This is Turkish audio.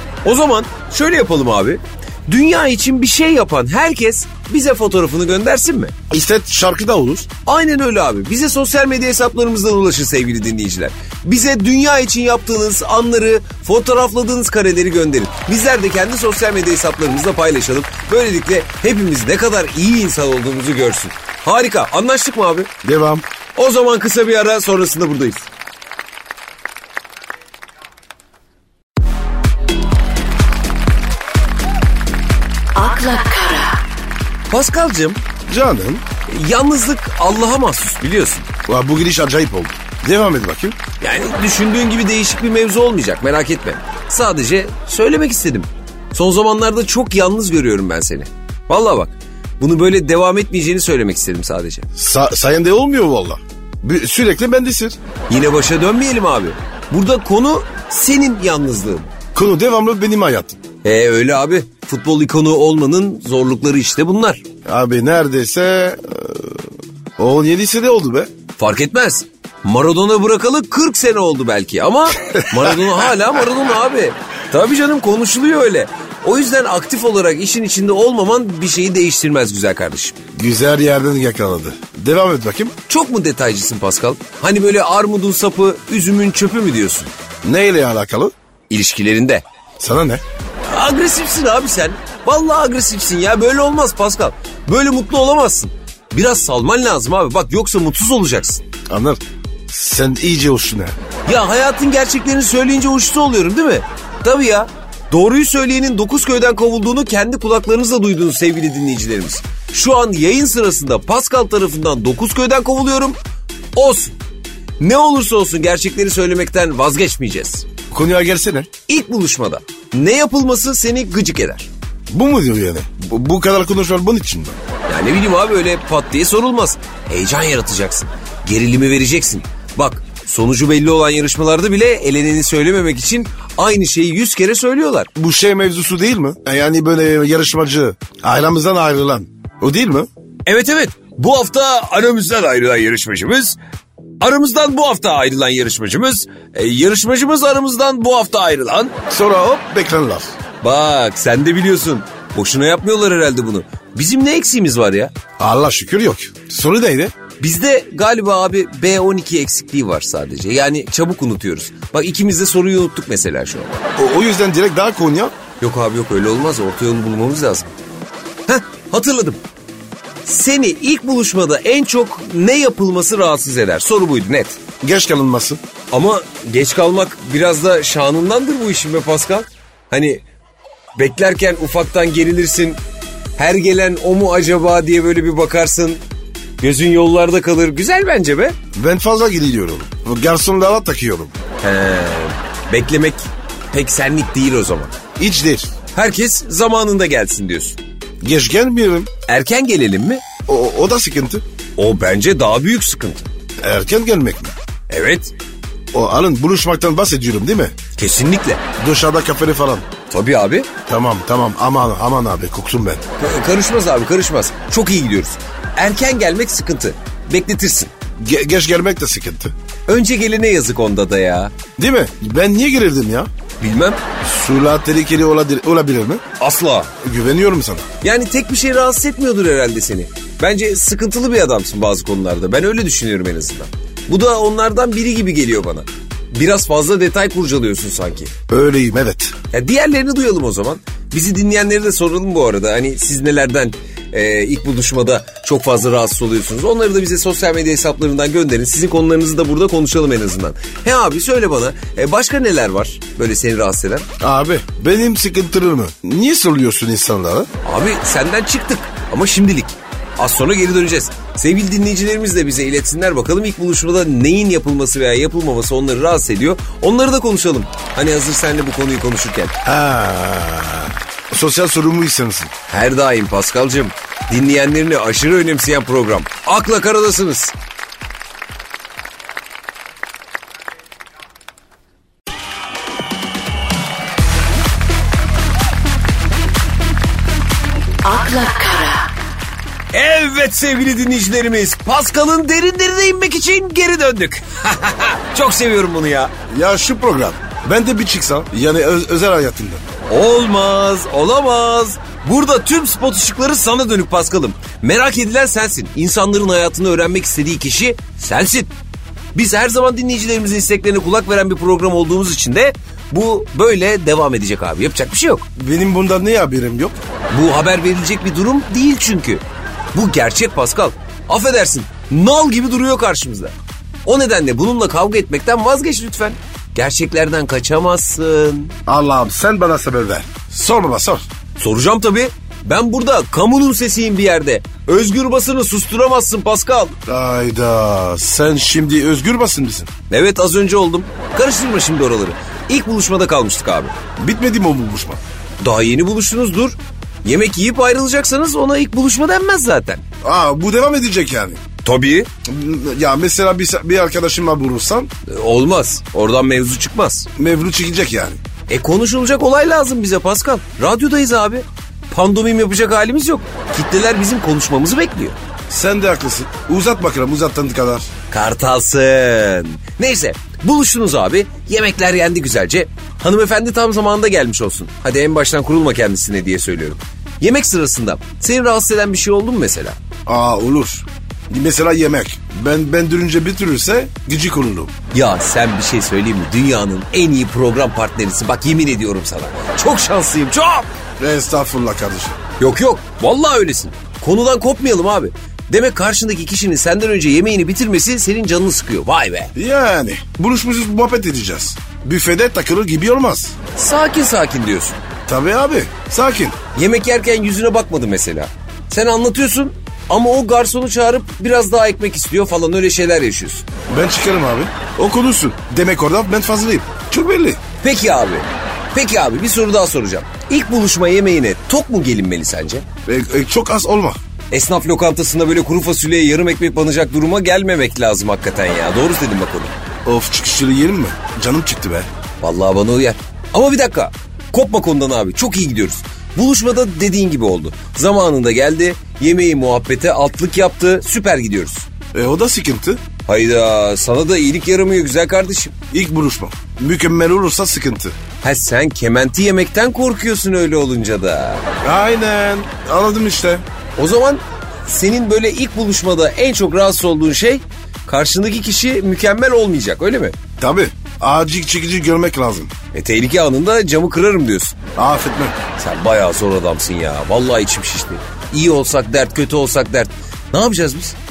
O zaman şöyle yapalım abi. Dünya için bir şey yapan herkes bize fotoğrafını göndersin mi? İşte şarkı da olur. Aynen öyle abi. Bize sosyal medya hesaplarımızdan ulaşın sevgili dinleyiciler. Bize dünya için yaptığınız anları, fotoğrafladığınız kareleri gönderin. Bizler de kendi sosyal medya hesaplarımızla paylaşalım. Böylelikle hepimiz ne kadar iyi insan olduğumuzu görsün. Harika. Anlaştık mı abi? Devam. O zaman kısa bir ara sonrasında buradayız. akla kara, Paskal'cığım, Canım. yalnızlık Allah'a mahsus biliyorsun. Ulan bu gidiş acayip oldu. Devam et bakayım. Yani düşündüğün gibi değişik bir mevzu olmayacak merak etme. Sadece söylemek istedim. Son zamanlarda çok yalnız görüyorum ben seni. Vallahi bak bunu böyle devam etmeyeceğini söylemek istedim sadece. Sa- sayende olmuyor valla. Bir- Sürekli bendesin. Yine başa dönmeyelim abi. Burada konu senin yalnızlığın. Konu devamlı benim hayatım. E öyle abi. Futbol ikonu olmanın zorlukları işte bunlar. Abi neredeyse... E, 17'si de oldu be. Fark etmez. Maradona bırakalı 40 sene oldu belki ama Maradona hala Maradona abi. Tabii canım konuşuluyor öyle. O yüzden aktif olarak işin içinde olmaman bir şeyi değiştirmez güzel kardeşim. Güzel yerden yakaladı. Devam et bakayım. Çok mu detaycısın Pascal? Hani böyle armudun sapı, üzümün çöpü mü diyorsun? Neyle alakalı? İlişkilerinde. Sana ne? Agresifsin abi sen. Vallahi agresifsin ya böyle olmaz Pascal. Böyle mutlu olamazsın. Biraz salman lazım abi bak yoksa mutsuz olacaksın. Anlar. Sen iyice olsun ha. Ya hayatın gerçeklerini söyleyince uçtu oluyorum değil mi? Tabii ya. Doğruyu söyleyenin dokuz köyden kovulduğunu kendi kulaklarınızla duydunuz sevgili dinleyicilerimiz. Şu an yayın sırasında Pascal tarafından dokuz köyden kovuluyorum. Olsun. Ne olursa olsun gerçekleri söylemekten vazgeçmeyeceğiz. Konuya gelsene. İlk buluşmada ne yapılması seni gıcık eder? Bu mu diyor yani? Bu, bu kadar konuşmalar bunun için mi? Ya ne bileyim abi öyle pat diye sorulmaz. Heyecan yaratacaksın. Gerilimi vereceksin. Bak sonucu belli olan yarışmalarda bile eleneni söylememek için aynı şeyi yüz kere söylüyorlar. Bu şey mevzusu değil mi? E Yani böyle yarışmacı ailemizden ayrılan. O değil mi? Evet evet bu hafta aramızdan ayrılan yarışmacımız... Aramızdan bu hafta ayrılan yarışmacımız, e, yarışmacımız aramızdan bu hafta ayrılan. Sonra hop beklenirler. Bak sen de biliyorsun. Boşuna yapmıyorlar herhalde bunu. Bizim ne eksiğimiz var ya? Allah şükür yok. Soru neydi? Bizde galiba abi B12 eksikliği var sadece. Yani çabuk unutuyoruz. Bak ikimiz de soruyu unuttuk mesela şu an. O, o yüzden direkt daha Konya. Yok abi yok öyle olmaz. Orta yolu bulmamız lazım. Heh hatırladım. Seni ilk buluşmada en çok ne yapılması rahatsız eder? Soru buydu net. Geç kalınmasın. Ama geç kalmak biraz da şanındandır bu işin be Pascal. Hani beklerken ufaktan gerilirsin. Her gelen o mu acaba diye böyle bir bakarsın. Gözün yollarda kalır. Güzel bence be. Ben fazla geriliyorum. Garsonlara takıyorum. He, beklemek pek senlik değil o zaman. Hiç değil. Herkes zamanında gelsin diyorsun. Geç gelmiyorum. Erken gelelim mi? O, o da sıkıntı. O bence daha büyük sıkıntı. Erken gelmek mi? Evet, O alın buluşmaktan bahsediyorum değil mi? kesinlikle. Dışarıda kafeli falan. Tabii abi. Tamam tamam aman aman abi koktum ben. Ka- karışmaz abi, karışmaz. Çok iyi gidiyoruz. Erken gelmek sıkıntı. Bekletirsin. Ge- geç gelmek de sıkıntı. Önce gelene yazık onda da ya. Değil mi? Ben niye girildim ya? Bilmem. Sula tehlikeli oladir- olabilir mi? Asla. Güveniyorum sana. Yani tek bir şey rahatsız etmiyordur herhalde seni. Bence sıkıntılı bir adamsın bazı konularda. Ben öyle düşünüyorum en azından. Bu da onlardan biri gibi geliyor bana. Biraz fazla detay kurcalıyorsun sanki. Öyleyim evet. Ya diğerlerini duyalım o zaman. Bizi dinleyenlere de soralım bu arada. Hani siz nelerden e, ilk buluşmada çok fazla rahatsız oluyorsunuz. Onları da bize sosyal medya hesaplarından gönderin. Sizin konularınızı da burada konuşalım en azından. He abi söyle bana e, başka neler var böyle seni rahatsız eden? Abi benim sıkıntımı niye soruyorsun insanlara? Abi senden çıktık ama şimdilik. Az sonra geri döneceğiz. Sevgili dinleyicilerimiz de bize iletsinler bakalım ilk buluşmada neyin yapılması veya yapılmaması onları rahatsız ediyor. Onları da konuşalım. Hani hazır seninle bu konuyu konuşurken. Ha, sosyal sorumluysanız. Her daim Paskal'cığım dinleyenlerini aşırı önemseyen program. Akla karadasınız. Akla Kara. Evet sevgili dinleyicilerimiz Paskal'ın derin derine inmek için geri döndük. Çok seviyorum bunu ya. Ya şu program. Ben de bir çıksam yani ö- özel hayatımda. Olmaz, olamaz. Burada tüm spot ışıkları sana dönük Paskal'ım. Merak edilen sensin. İnsanların hayatını öğrenmek istediği kişi sensin. Biz her zaman dinleyicilerimizin isteklerine kulak veren bir program olduğumuz için de bu böyle devam edecek abi. Yapacak bir şey yok. Benim bundan ne haberim yok? Bu haber verilecek bir durum değil çünkü. Bu gerçek Pascal. Affedersin nal gibi duruyor karşımızda. O nedenle bununla kavga etmekten vazgeç lütfen. Gerçeklerden kaçamazsın. Allah'ım sen bana sebep ver. Sor baba sor. Soracağım tabii. Ben burada kamunun sesiyim bir yerde. Özgür basını susturamazsın Pascal. Hayda sen şimdi özgür basın mısın? Evet az önce oldum. Karıştırma şimdi oraları. İlk buluşmada kalmıştık abi. Bitmedi mi o buluşma? Daha yeni buluştunuz dur. Yemek yiyip ayrılacaksanız ona ilk buluşma denmez zaten. Aa bu devam edecek yani. Tabii. Ya mesela bir, bir arkadaşımla buluşsam Olmaz. Oradan mevzu çıkmaz. mevlu çekecek yani. E konuşulacak olay lazım bize Pascal. Radyodayız abi. Pandomim yapacak halimiz yok. Kitleler bizim konuşmamızı bekliyor. Sen de haklısın. Uzat bakalım uzattığın kadar. Kartalsın. Neyse buluştunuz abi. Yemekler yendi güzelce. Hanımefendi tam zamanında gelmiş olsun. Hadi en baştan kurulma kendisine diye söylüyorum. Yemek sırasında seni rahatsız eden bir şey oldu mu mesela? Aa olur. Mesela yemek. Ben ben dönünce bitirirse gıcık olurum. Ya sen bir şey söyleyeyim mi? Dünyanın en iyi program partnerisi. Bak yemin ediyorum sana. Çok şanslıyım çok. Estağfurullah kardeşim. Yok yok vallahi öylesin. Konudan kopmayalım abi. Demek karşındaki kişinin senden önce yemeğini bitirmesi senin canını sıkıyor. Vay be. Yani buluşmuşuz muhabbet edeceğiz. Büfede takılır gibi olmaz. Sakin sakin diyorsun. Tabii abi sakin. Yemek yerken yüzüne bakmadı mesela. Sen anlatıyorsun ama o garsonu çağırıp biraz daha ekmek istiyor falan öyle şeyler yaşıyorsun. Ben çıkarım abi. O konuşsun. Demek orada ben fazlayım. Çok belli. Peki abi. Peki abi bir soru daha soracağım. İlk buluşma yemeğine tok mu gelinmeli sence? E, e, çok az olma. Esnaf lokantasında böyle kuru fasulyeye yarım ekmek banacak duruma gelmemek lazım hakikaten ya. Doğru dedim bak onu. Of çıkışları yerim mi? Canım çıktı be. Vallahi bana uyar. Ama bir dakika. Kopma konudan abi. Çok iyi gidiyoruz. Buluşmada dediğin gibi oldu. Zamanında geldi. Yemeği muhabbete altlık yaptı. Süper gidiyoruz. E, o da sıkıntı. Hayda sana da iyilik yaramıyor güzel kardeşim. İlk buluşma. Mükemmel olursa sıkıntı. Ha sen kementi yemekten korkuyorsun öyle olunca da. Aynen. Anladım işte. O zaman senin böyle ilk buluşmada en çok rahatsız olduğun şey karşındaki kişi mükemmel olmayacak öyle mi? Tabii. Acil çekici görmek lazım. E tehlike anında camı kırarım diyorsun. Affetme. Sen bayağı zor adamsın ya. Vallahi içim şişti. İyi olsak dert, kötü olsak dert. Ne yapacağız biz?